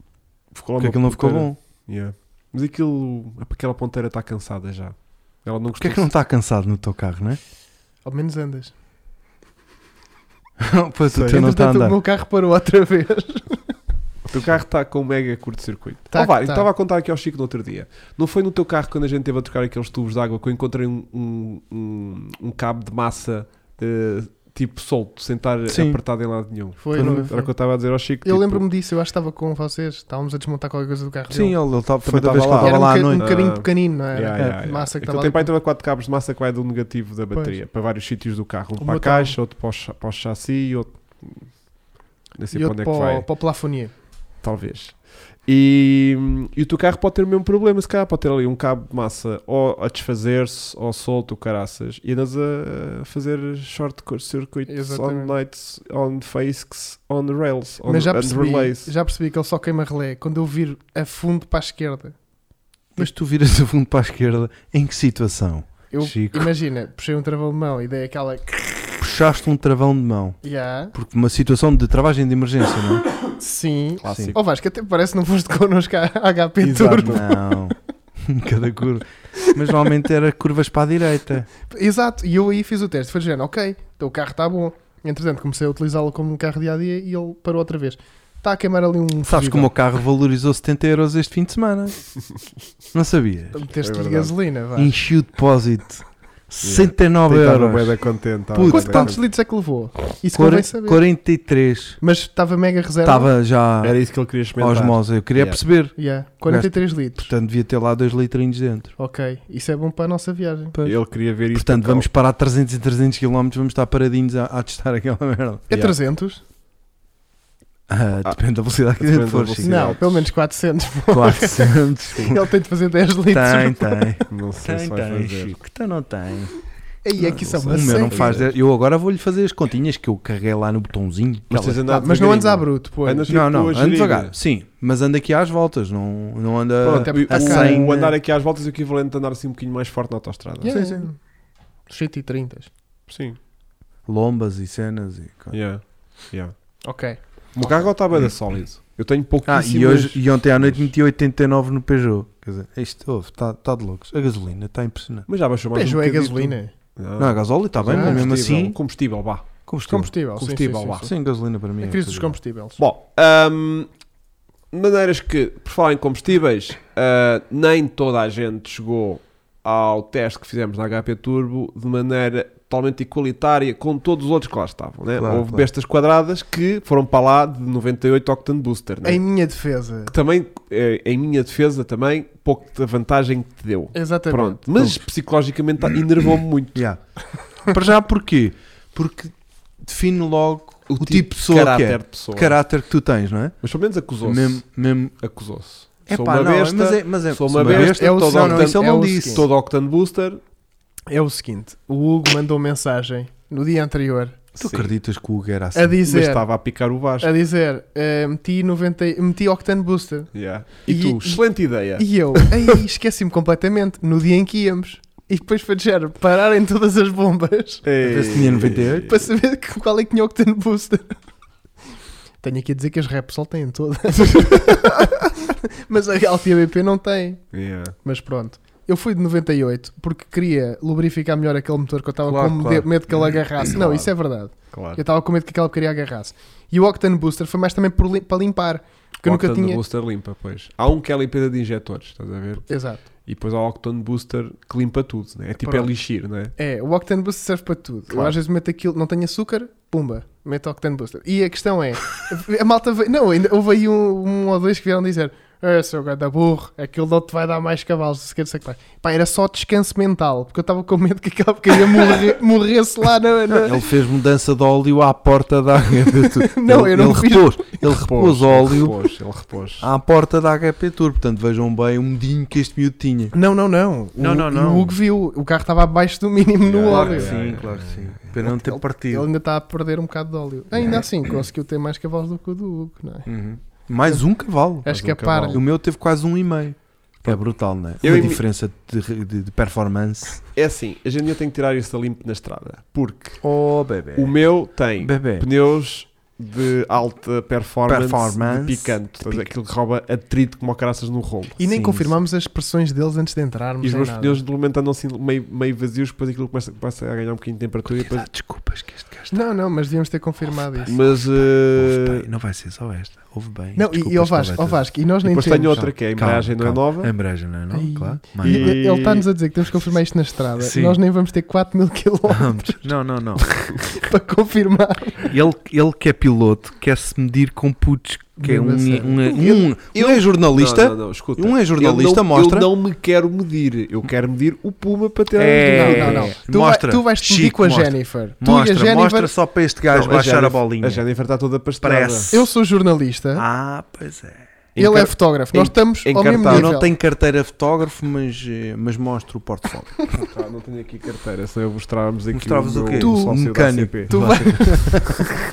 Ficou lá Porque uma aquilo não ficou ponteira. bom. Yeah. Mas aquilo. Aquela ponteira está cansada já. Ela não Porquê gostou. é que não está cansado no teu carro, não é? Ao menos andas. pois o Sei. teu não está a Entretanto, andar. o meu carro parou outra vez. O teu carro está com um mega curto-circuito. Tá, Ó, vá, eu tá. Estava a contar aqui ao Chico no outro dia. Não foi no teu carro quando a gente teve a trocar aqueles tubos de água que eu encontrei um, um, um- um cabo de massa eh, tipo solto, sem estar Sim. apertado em lado nenhum. Foi, Foi no não meu- foi. Era o que eu estava a dizer ao Chico. Eu tipo, lembro-me disso, eu acho que estava com vocês. Estávamos a desmontar qualquer coisa do carro. Sim, dele. ele, ele estava, foi Também da vez que estava ele estava era um, lá à ca- um noite. bocadinho Ah. pequenino, não era? Yeah, yeah, yeah. Massa que Aquilo estava tem ali. para aí três ou quatro cabos de massa que vai do negativo da Pois. bateria para vários sítios do carro. Um O para a meu também. caixa, outro para o, cha- para o chassi, outro. Não sei E para outro onde é que vai. para, o- para o plafonier. Talvez. E, e o teu carro pode ter o mesmo problema, se calhar pode ter ali um cabo de massa ou a desfazer-se ou solto, caraças, e andas a fazer short circuits on Exatamente. nights, on fakes, on rails, on, Mas já and percebi, relays. já percebi que ele só queima relé quando eu vir a fundo para a esquerda. Mas tu viras o fundo para a esquerda, em que situação? Eu, Chico. Imagina, puxei um travão de mão e dei aquela. Puxaste um travão de mão. Yeah, Porque uma situação de travagem de emergência, não é? sim. Clássico. Ó Vasco, até parece que não foste connosco à à HP Exato. Turbo. Não. Cada curva. Mas normalmente era curvas para a direita. Exato, e eu aí fiz o teste. Foi dizendo, ok, então o carro está bom. Entretanto, comecei a utilizá-lo como um carro dia a dia e ele parou outra vez. Está a queimar ali um. Sabes que o meu carro valorizou 70 euros este fim de semana. Não sabias? tá? Um Teste É de verdade. gasolina, vá. Enchi o depósito. 69 euros. da contente. Puto, Quanto, Exato. quantos litros é que levou? Isso convém Quora- saber. 43. Mas estava mega reserva. Estava já Era isso que ele queria experimentar. osmose. Eu queria Yeah. perceber. Yeah, 43 litros. Portanto, devia ter lá dois litrinhos dentro. Ok, isso é bom para a nossa viagem. Ele queria ver isso. Portanto, vamos parar 300 e 300 km, vamos estar paradinhos a, a testar aquela merda. É Yeah. 300? Ah, Ah, depende da velocidade que a depende gente da for, Chico. Sim, não, altos. pelo menos 400. 400. Ele tem de fazer 10 litros. tem, tem. Não sei Tem, se vai tem, fazer. Chico. Então não tem. Ei, é que isso é uma o um meu não seca. faz. dez- Eu agora vou-lhe fazer as continhas que eu carreguei lá no botãozinho. Mas tens Aquelas- Tá, andado mas não andes à devagarinho. bruto, pô. Andas tipo Não, não, a anda geringa. devagar. Sim, mas anda aqui às voltas, não, não anda Pronto, é a o- cem, o né? andar aqui às voltas é o equivalente a andar assim um bocadinho mais forte na autostrada. Yeah. Sim, sim. 130. Sim. lombas e cenas. E... co- Yeah. Yeah. Ok. O meu carro está bem da sólido. Eu tenho Ah, pouquíssimas... e, hoje, e ontem à noite meti 89 no Peugeot. Quer dizer, isto está tá de loucos. A gasolina está impressionante. Mas já baixou mais Peugeot um é bocadito. gasolina. Não, Não, a gasóleo está bem, Ah, mas mesmo combustível, assim, Combustível, vá. combustível. Combustível. sim, Combustível, sim, lá. sim, sim. Sim, gasolina para mim. A é crise dos tudo bem. combustíveis. Bom, ahm, maneiras que, por falar em combustíveis, ah, nem toda a gente chegou ao teste que fizemos na HP Turbo de maneira totalmente igualitária com todos os outros que lá estavam. Né? Claro, Houve claro. bestas quadradas que foram para lá de 98 Octane Booster. Né? Em minha defesa. Que também, eh, em minha defesa, também, pouco da vantagem que te deu. Exatamente. Pronto, mas psicologicamente tá- enervou-me muito. Yeah. para já porquê? Porque define logo o, tipo, de pessoa caráter que é. de pessoa. O caráter que tu tens, não é? Mas pelo menos acusou-se. Mesmo, mesmo... Acusou-se. É sou pá, uma não, besta, mas é, mas é, sou sou uma besta, É o- todo, não, não, octane, isso ele não é o disse. seguinte. todo octane booster. É o seguinte: o Hugo mandou mensagem no dia anterior Tu Sim. acreditas que o Hugo era assim? a Mas dizer. estava a picar o Vasco. A dizer, eh, meti, 90, e- meti Octane Booster. Yeah. E, E- tu, excelente ideia. E eu, ei, esqueci-me completamente no dia em que íamos. E depois foi dizer, pararem todas as bombas Ei. ver se tinha 98. para saber que- qual é que tinha Octane Booster. Tenho aqui a dizer que as Repsol têm todas. Mas a Altia BP não tem. Yeah. Mas pronto. Eu fui de 98 porque queria lubrificar melhor aquele motor que eu estava Claro, com claro. medo- medo que ele agarrasse. Não, Claro. isso é verdade. Eu Claro. estava com medo que aquela porcaria agarrasse. E o Octane Booster foi mais também por lim- para limpar. Porque eu o nunca octane tinha. booster limpa, pois. Há um que é a limpeza de injetores, estás a ver? Exato. E depois há o octane booster que limpa tudo, né? É tipo é Pronto. lixir, né? É, o Octane Booster serve para tudo. Eu Claro. às vezes meto aquilo, não tenho açúcar, pumba, meto Octane Booster. E a questão é, a malta veio, não, ainda houve aí um, um ou dois que vieram dizer, é seu ganda burro, aquilo não te vai dar mais cavalos, se quer sei o que mais. Pá, era só descanso mental, porque eu estava com medo que aquela pequena morre, morresse lá na. na- Ele fez mudança de óleo à porta da HP Tour. Não, ele, eu não ele fiz- repôs, ele repôs óleo Ele repôs, ele repôs. Ah. à porta da HP Tour. Portanto, vejam bem o medinho que este miúdo tinha. Não, não, não. O, Não, não, e não. O Hugo viu, o carro estava abaixo do mínimo no Yeah, óleo. yeah, yeah. claro que sim. é. Pena não ter Ele partido. ainda está a perder um bocado de óleo. Ainda assim, conseguiu ter mais cavalos do que o do Hugo, não é? Uhum. Mais um cavalo. Acho que um é par. O meu teve quase um e meio. É brutal, não é? Eu Uma e mi- diferença de, de- de performance. É assim, a gente ainda tem que tirar isso a limpo na estrada. Porque Oh, bebê. É. o meu tem Bebê. pneus de alta performance, Performance, de picante. Estás a ver? pica- Aquilo que rouba atrito como ao caraças num rolo. E nem Sim, confirmámos as pressões deles antes de entrarmos. E os nem meus nada. pneus de momento andam assim meio, meio vazios, depois aquilo começa, começa a ganhar um bocadinho de temperatura. E depois... desculpas que este gajo Não, não, mas devíamos ter confirmado isso. Ah, Mas um eh, Não vai ser só esta. Houve bem. Não, e, e ao Vasco, ao Vasco, e nós nem depois temos. tenho outra que é a Calma, embreagem não é calma. nova. A embreagem não é Ai. não, claro. E- Mas- e- Ele está-nos a dizer que temos que confirmar isto na estrada. Sim. Nós nem vamos ter 4 mil quilómetros Não, não, não. para confirmar. Ele, ele que é piloto quer se medir com putos que é um, Mesmo a sério. um, Eu- um, um é jornalista. Não, não, não, escuta. Um é jornalista, eu não, mostra. Eu não me quero medir. Eu quero medir o Puma para ter É. Não, não, não. Tu, Mostra. vai, tu vais te medir Chico, com a mostra. Jennifer. Mostra, tu e a Jennifer. mostra só para este gajo Não, baixar a, Jennifer- bolinha. A Jennifer está toda pastrada. Parece. Eu sou jornalista, Ah, pois é. Em ele é car- fotógrafo. em- Nós estamos em ao mesmo cartaz. Eu nível. não tenho carteira fotógrafo, mas, eh, mas mostro o portfólio. Pá, Ah, Não tenho aqui carteira, se eu mostrarmos aqui Mostravas o o, meu quê? Tu, sócio da mecânico. ACP. Tu, vai...